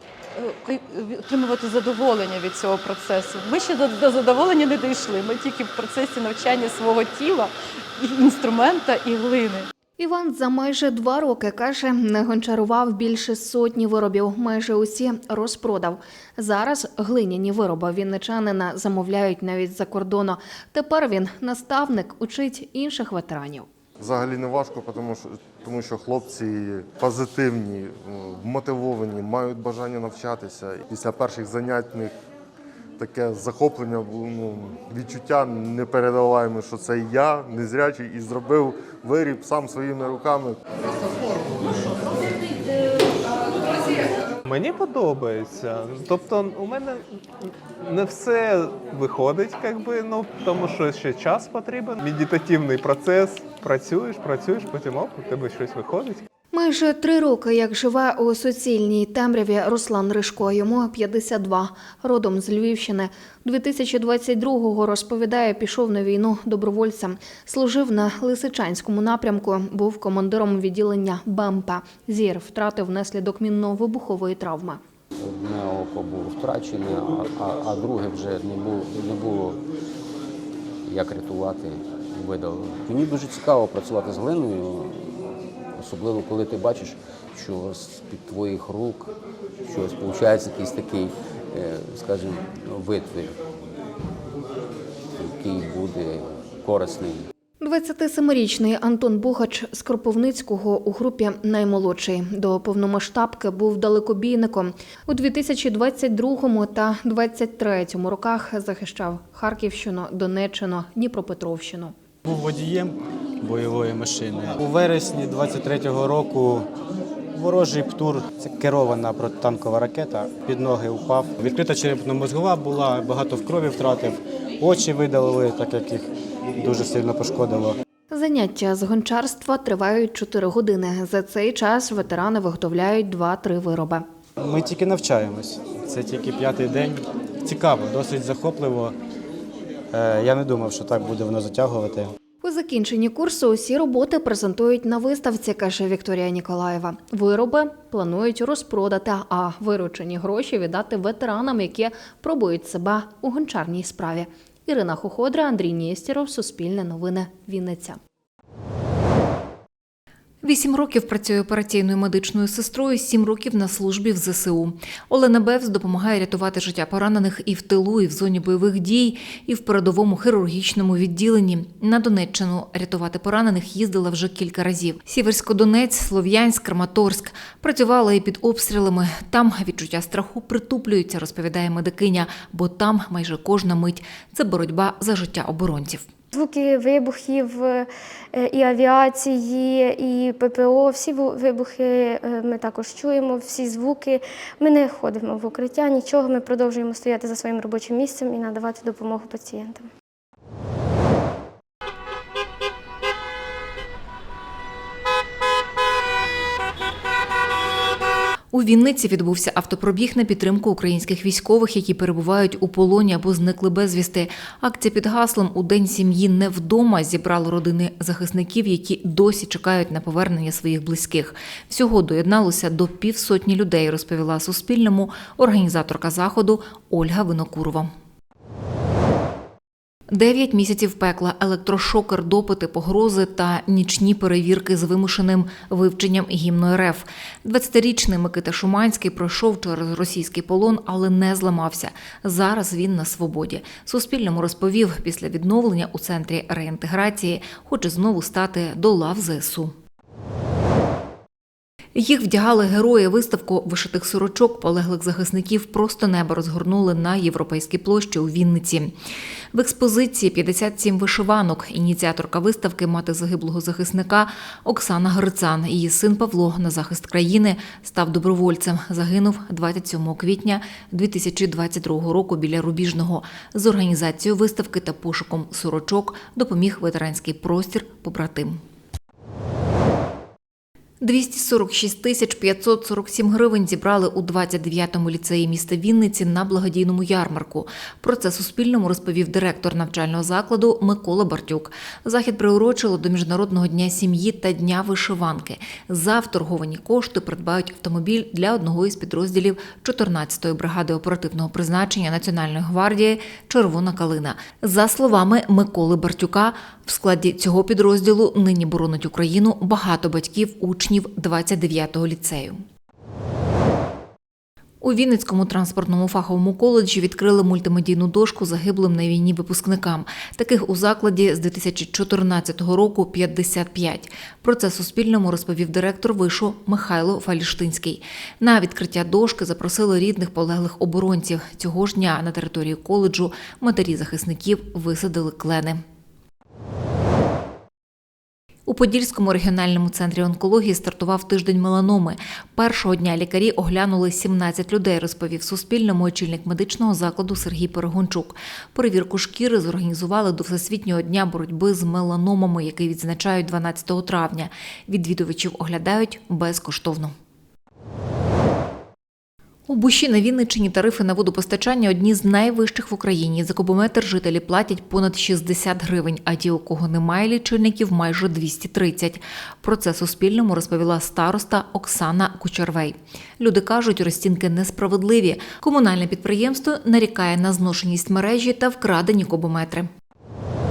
е, отримувати задоволення від цього процесу. Ми ще до, до задоволення не дійшли. Ми тільки в процесі навчання свого тіла, інструмента і глини. Іван за майже два роки каже, не гончарував більше сотні виробів. Майже усі розпродав. Зараз глиняні вироби вінничанина замовляють навіть за кордону. Тепер він наставник, учить інших ветеранів. Взагалі не важко, тому що, тому що хлопці позитивні, мотивовані, мають бажання навчатися. Після перших занять них таке захоплення було ну, відчуття непередаваємо, що це я, незрячий, і зробив виріб сам своїми руками. Мені подобається. Тобто, у мене не все виходить, якби, ну тому що ще час потрібен. Медитативний процес. Працюєш, працюєш, потім оп, у тебе щось виходить. Майже три роки, як живе у суцільній темряві Руслан Ришко. Йому 52, родом з Львівщини. 2022-го, розповідає, пішов на війну добровольцем. Служив на Лисичанському напрямку, був командиром відділення БМП. Зір втратив внаслідок мінно-вибухової травми. Одне око було втрачене, а, а, а друге вже не було, не було як рятувати, видалили. Мені дуже цікаво працювати з глиною, особливо коли ти бачиш, що з-під твоїх рук щось виходить якийсь такий, е, скажімо, витвір, який буде корисний 27-річний Антон Бугач з Кропивницького у групі наймолодший. До повномасштабки був далекобійником. У 2022 та 2023 роках захищав Харківщину, Донеччину, Дніпропетровщину. Був водієм бойової машини. У вересні 23-го року ворожий птур, це керована протитанкова ракета, під ноги впав. Відкрита черепно-мозгова була, багато в крові втратив, очі видалили, так як їх дуже сильно пошкодило. Заняття з гончарства тривають 4 години. За цей час ветерани виготовляють 2-3 вироби. Ми тільки навчаємось. Це тільки п'ятий день. Цікаво, досить захопливо. Е, Я не думав, що так буде воно затягувати. По закінченні курсу усі роботи презентують на виставці, каже Вікторія Ніколаєва. Вироби планують розпродати, а виручені гроші віддати ветеранам, які пробують себе у гончарній справі. Ірина Хоходра, Андрій Нєстєров, Суспільне новини, Вінниця. Вісім років працює операційною медичною сестрою, сім років на службі в ЗСУ. Олена Бевз допомагає рятувати життя поранених і в тилу, і в зоні бойових дій, і в передовому хірургічному відділенні. На Донеччину рятувати поранених їздила вже кілька разів. Сіверсько-Донець, Слов'янськ, Краматорськ. Працювала і під обстрілами. Там відчуття страху притуплюються, розповідає медикиня, бо там майже кожна мить це боротьба за життя оборонців. Звуки вибухів е, і авіації, і ППО, всі вибухи е, ми також чуємо, всі звуки. Ми не ходимо в укриття, нічого. Ми продовжуємо стояти за своїм робочим місцем і надавати допомогу пацієнтам. У Вінниці відбувся автопробіг на підтримку українських військових, які перебувають у полоні або зникли безвісти. Акція під гаслом У день сім'ї не вдома зібрала родини захисників, які досі чекають на повернення своїх близьких. Всього доєдналося до півсотні людей, розповіла Суспільному організаторка заходу Ольга Винокурова. Дев'ять місяців пекла, електрошокер, допити, погрози та нічні перевірки з вимушеним вивченням гімну РФ. 20-річний Микита Шуманський пройшов через російський полон, але не зламався. Зараз він на свободі. Суспільному розповів, після відновлення у центрі реінтеграції хоче знову стати до лав ЗСУ. Їх вдягали герої. Виставку вишитих сорочок полеглих захисників просто небо розгорнули на європейській площі у Вінниці. В експозиції 57 вишиванок. Ініціаторка виставки мати загиблого захисника Оксана Грицан. Її син Павло на захист країни став добровольцем. Загинув 27 квітня 2022 року біля Рубіжного. З організацією виставки та пошуком сорочок допоміг ветеранський простір побратим. 246 тисяч 547 гривень зібрали у 29-му ліцеї міста Вінниці на благодійному ярмарку. Про це Суспільному розповів директор навчального закладу Микола Бартюк. Захід приурочило до Міжнародного дня сім'ї та Дня вишиванки. За вторговані кошти придбають автомобіль для одного із підрозділів 14-ї бригади оперативного призначення Національної гвардії Червона калина. За словами Миколи Бартюка, в складі цього підрозділу нині боронить Україну багато батьків учнів 29-го ліцею. У Вінницькому транспортному фаховому коледжі відкрили мультимедійну дошку загиблим на війні випускникам. Таких у закладі з 2014 року 55. Про це Суспільному розповів директор вишу Михайло Фаліштинський. На відкриття дошки запросили рідних полеглих оборонців. Цього ж дня на території коледжу матері захисників висадили клени. У Подільському регіональному центрі онкології стартував тиждень меланоми. Першого дня лікарі оглянули 17 людей, розповів Суспільному очільник медичного закладу Сергій Перегончук. Перевірку шкіри зорганізували до Всесвітнього дня боротьби з меланомами, який відзначають 12 травня. Відвідувачів оглядають безкоштовно. У Буші на Вінниччині тарифи на водопостачання одні з найвищих в Україні. За кубометр жителі платять понад 60 гривень, а ті, у кого немає лічильників, майже 230. Про це Суспільному розповіла староста Оксана Кучервей. Люди кажуть, розцінки несправедливі. Комунальне підприємство нарікає на зношеність мережі та вкрадені кубометри.